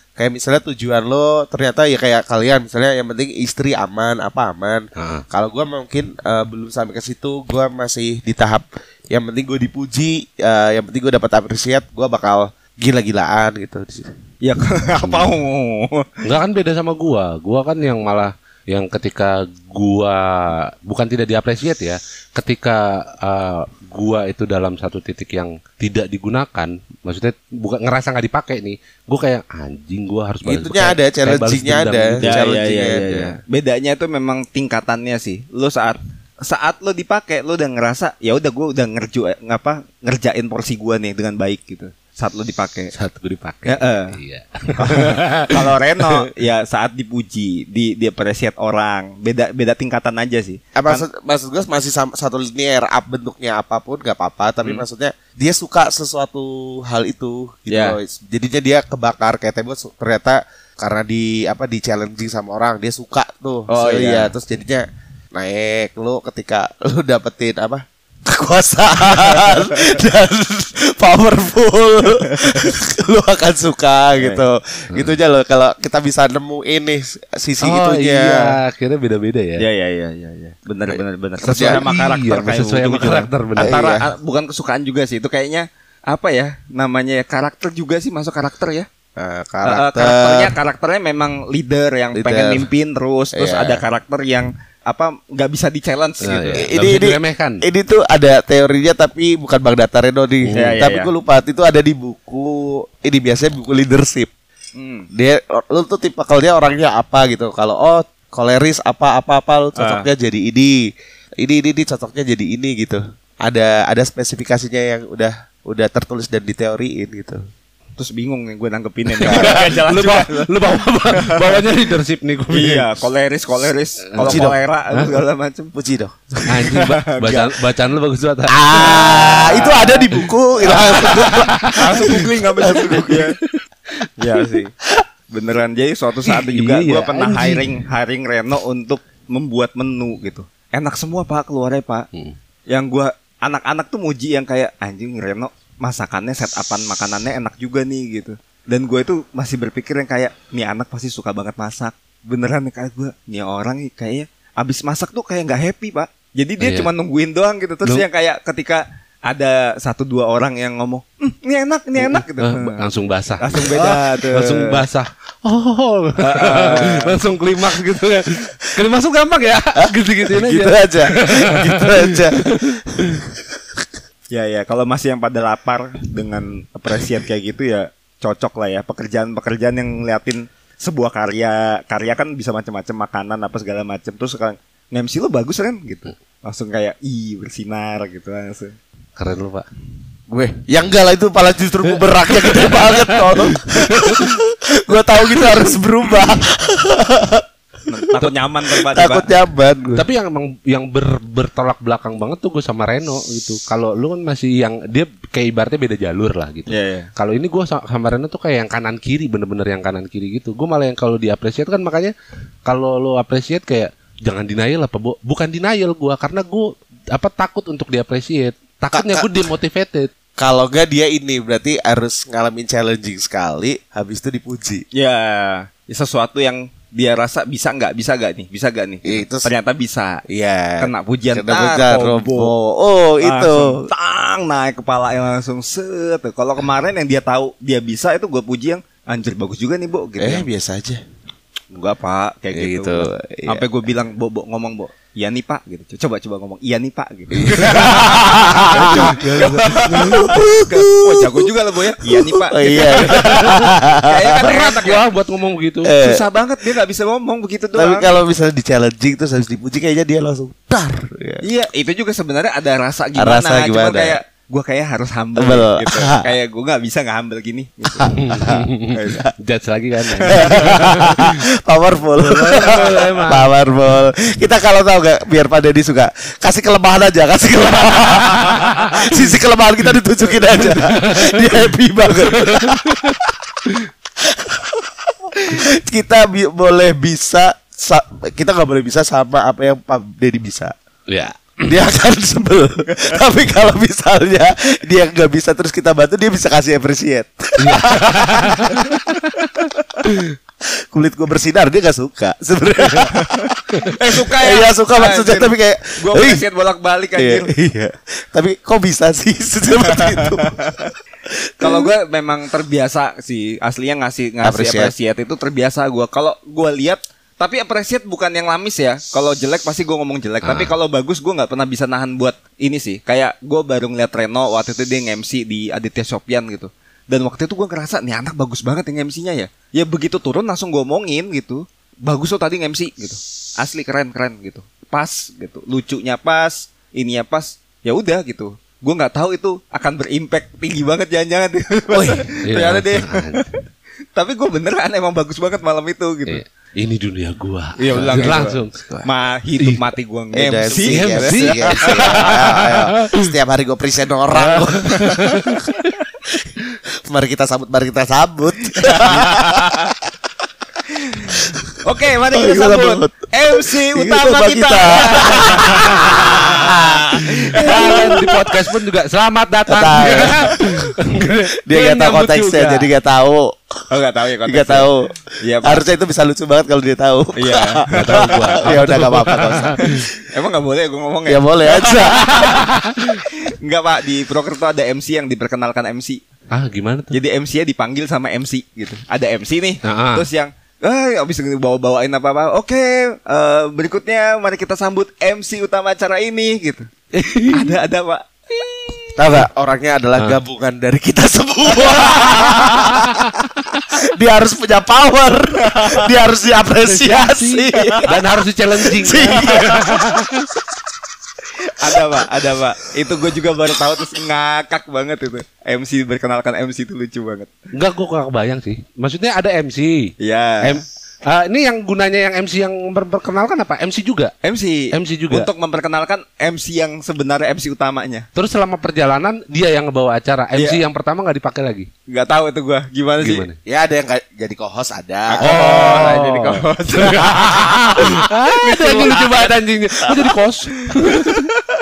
kayak misalnya tujuan lo ternyata ya kayak kalian misalnya yang penting istri aman apa aman Ah. Kalau gua mungkin eh, belum sampai ke situ, gua masih di tahap yang penting gue dipuji, eh, yang penting gue dapat appreciate, gua bakal gila-gilaan gitu di situ. Ya apa mau? Enggak kan beda sama gua. Gua kan yang malah yang ketika gua bukan tidak diapresiat ya, ketika eh, gua itu dalam satu titik yang tidak digunakan, maksudnya bukan ngerasa nggak dipakai nih. Gua kayak anjing gua harus balas Itunya kayak- ada, kayak balas challenge-nya dendam ada. gitu. Ya, ya, Challenging ya, ya, ya, ya. ya. Bedanya itu memang tingkatannya sih. Lo saat saat lo dipakai lo udah ngerasa ya udah gue udah ngerju ngapa ngerjain porsi gua nih dengan baik gitu. Saat lo dipakai. Satu gua dipakai. Ya, eh. Iya. Kalau Reno ya saat dipuji, di diapresiat orang. Beda beda tingkatan aja sih. Eh, maksud maksud gue masih sama, satu linear up bentuknya apapun gak apa-apa, tapi maksudnya dia suka sesuatu hal itu gitu. Ya. loh. Jadinya dia kebakar kayak tembok su- ternyata karena di apa di challenging sama orang, dia suka tuh. Oh, So, iya. terus jadinya naik lu ketika lu dapetin apa? kekuasaan dan powerful lu akan suka gitu gitu aja loh kalau kita bisa nemuin nih sisi oh itunya iya, akhirnya beda-beda ya. Ya ya ya ya ya. Benar benar benar. Sesuai Sesuai sama iya, karakter kayak gitu ya. sesuai sama ujung-ujungnya. karakter, benar. Antara Iya. a- bukan kesukaan juga sih itu kayaknya apa ya namanya ya karakter juga sih masuk karakter ya. Eh, Eh, karakter karakternya karakternya memang leader yang Leader. pengen mimpin terus terus Iya. ada karakter yang apa nggak bisa di challenge Nah, gitu. iya. Nggak ini bisa ini, diremehkan. ini tuh ada teorinya tapi bukan Bang Datareno nih. Iya, iya, tapi iya. gue lupa itu ada di buku ini biasanya buku leadership. Hmm. Dia lu tuh tipikalnya orangnya apa gitu. Kalau oh koleris apa apa apa lu cocoknya Ah. jadi ini. Ini ini ini cocoknya jadi ini gitu. Ada ada spesifikasinya yang udah udah tertulis dan diteoriin gitu. Terus bingung nih gue nanggepinnya. lu bawa, lu bawa, bawanya leadership nih gue. iya, koleris, koleris, kalau Cino. kolera segala macam. Puji dong. Anjing, ba- bacaan, bacaan lu bagus banget. Ah, itu ada di buku. Langsung googling nggak bisa duduk ya. Iya sih. Beneran jadi suatu saat juga gue Iya, pernah anjing. hiring hiring Reno untuk membuat menu gitu. Enak semua Pak keluarnya Pak. Hmm. Yang gua anak-anak tuh muji yang kayak anjing Reno masakannya set upan makanannya enak juga nih gitu. Dan gue itu masih berpikir yang kayak nih anak pasti suka banget masak. Beneran nih kayak gue nih orang nih kayaknya abis masak tuh kayak nggak happy Pak. Jadi dia Iya. cuma nungguin doang gitu. Terus Lu- yang kayak ketika ada satu dua orang yang ngomong, "Hmm, ini enak, ini enak gitu. Ah, ba- langsung basah. Langsung beda tuh. Langsung basah. Oh, langsung klimaks gitu kan. Klimaks tuh gampang ya, gitu-gituin aja. gitu aja. gitu aja. Ya ya, kalau masih yang pada lapar dengan appreciate kayak gitu ya cocok lah ya pekerjaan-pekerjaan yang ngeliatin sebuah karya karya kan bisa macam-macam makanan apa segala macam terus sekarang MC lo bagus kan gitu langsung kayak i bersinar gitu langsung Keren lu, Pak. Gue yang enggak lah itu pala justru beraknya gede banget tolong. gue tahu kita harus berubah. takut nyaman kan pak Takut nyaman gue. Tapi yang emang yang ber- bertolak belakang banget tuh gue sama Reno gitu. Kalau lu kan masih yang dia kayak ibaratnya beda jalur lah gitu. Iya, iya. Kalau ini gue sa- sama Reno tuh kayak yang kanan kiri bener-bener yang kanan kiri gitu. Gue malah yang kalau di appreciate kan makanya kalau lo appreciate kayak jangan denial apa bu? Bukan denial gue karena gue apa takut untuk di appreciate. Takutnya gue demotivated. Kalau enggak dia ini berarti harus ngalamin challenging sekali habis itu dipuji. ya ya sesuatu yang dia rasa bisa nggak bisa nggak nih bisa nggak nih Iya, itu s- ternyata bisa Iya. Kena pujian. Kena Ah, pujian Robo. Ah, Robo. Oh, itu. Langsung tang naik kepala yang langsung set kalau kemarin yang dia tahu dia bisa itu gue puji yang anjir bagus juga nih bu gitu Eh, ya. biasa aja. Enggak pak Kayak Ya gitu, gitu, iya. Sampai gue bilang Bo, bo ngomong bo Iya nih pak gitu Coba coba ngomong Iya nih pak gitu Wah jago juga lo bo ya Iya nih pak Oh, iya. Kayaknya kan Berat enak ya gue buat ngomong gitu. Eh. Susah banget dia gak bisa ngomong begitu Tapi doang kalau misalnya di challenging terus harus dipuji kayaknya dia langsung tar. Ya. Iya itu juga sebenarnya ada rasa gimana Cuman Rasa gimana? ya? kayak Gue kayak harus humble Humble. gitu Kayak gue gak bisa gak humble gini gitu. Judge lagi kan. Powerful. emang. Powerful. Kita kalau tahu nggak biar Pak Deddy suka kasih kelemahan aja, kasih kelemahan. Sisi kelemahan kita ditunjukin aja. Dia happy banget. kita bi- boleh bisa sa- kita nggak boleh bisa sama apa yang Pak Deddy bisa. ya. Dia akan sebel. Tapi kalau misalnya dia nggak bisa terus kita bantu, dia bisa kasih appreciate. Kulit gue bersinar dia gak suka sebenarnya. Eh suka ya Iya suka maksudnya Anjir. tapi kayak Gue "Ih, kasihan bolak-balik iya, anjir iya. Tapi kok bisa sih seperti itu? Kalau gue memang terbiasa sih aslinya ngasih ngasih Appreciate. appreciate, itu terbiasa gue. Kalau gue lihat tapi appreciate bukan yang lamis ya. Kalau jelek pasti gue ngomong jelek. Tapi kalau bagus gue nggak pernah bisa nahan buat ini sih. Kayak gue baru ngeliat Reno waktu itu dia nge-MC di Aditya Sopian gitu. Dan waktu itu gue ngerasa nih anak bagus banget yang MC-nya ya. Ya begitu turun langsung gue omongin gitu. Bagus lo tadi nge-MC gitu. Asli keren keren gitu. Pas gitu. Lucunya pas, ininya pas. Ya udah gitu. Gue nggak tahu itu akan berimpact tinggi banget jangan-jangan. Ternyata dia tapi gue beneran emang bagus banget malam itu gitu. Iya. Ini dunia gua. Iya, ulang gitu. langsung. Ma hidup mati gue MC, MC. MC. MC, MC. Ayo, ayo. ya. Iya, Setiap hari gue present orang. mari kita sambut, mari kita sambut. Oke, mari Oh, Iya, kita kita sambut sambut. MC utama Utama kita. Kalian di podcast pun juga selamat datang. Iya. Dia gak tahu konteksnya, jadi gak tahu. Oh nggak tahu ya Gak konteksnya. tahu. Iya, Pak. Harusnya itu bisa lucu banget kalau dia tahu. Iya. Gak tahu gua. ya udah gak apa-apa. gak usah. Emang nggak boleh gue ngomong ya? Ya boleh aja. Nggak pak di Prokerto ada MC yang diperkenalkan MC. Iya Ah, gimana tuh? Jadi MC-nya dipanggil sama MC gitu. Ada MC nih. Ah, ah. Terus yang Ah, abis itu bawa-bawain apa-apa. Oke, eh, berikutnya mari kita sambut MC utama acara ini gitu. ada ada pak. Tahu gak orangnya adalah gabungan dari kita semua. dia harus punya power. dia harus diapresiasi. Iya dan harus di challenging Ada pak, ada pak. Itu gue juga baru tahu terus ngakak banget itu. MC berkenalkan MC itu lucu banget. Enggak, gue kurang kebayang sih. Maksudnya ada MC. Ya. M- Ah, ini yang gunanya yang MC yang memperkenalkan apa? MC juga. MC MC juga. untuk memperkenalkan MC yang sebenarnya MC utamanya. Terus selama perjalanan dia yang ngebawa acara. MC yang pertama nggak dipakai lagi. Gak tahu itu gue gimana, Gimana? sih. ya ada yang nggak jadi co-host ada. Oh, nah, jadi kaos. Itu yang lucu banget anjingnya. Oh, jadi kos.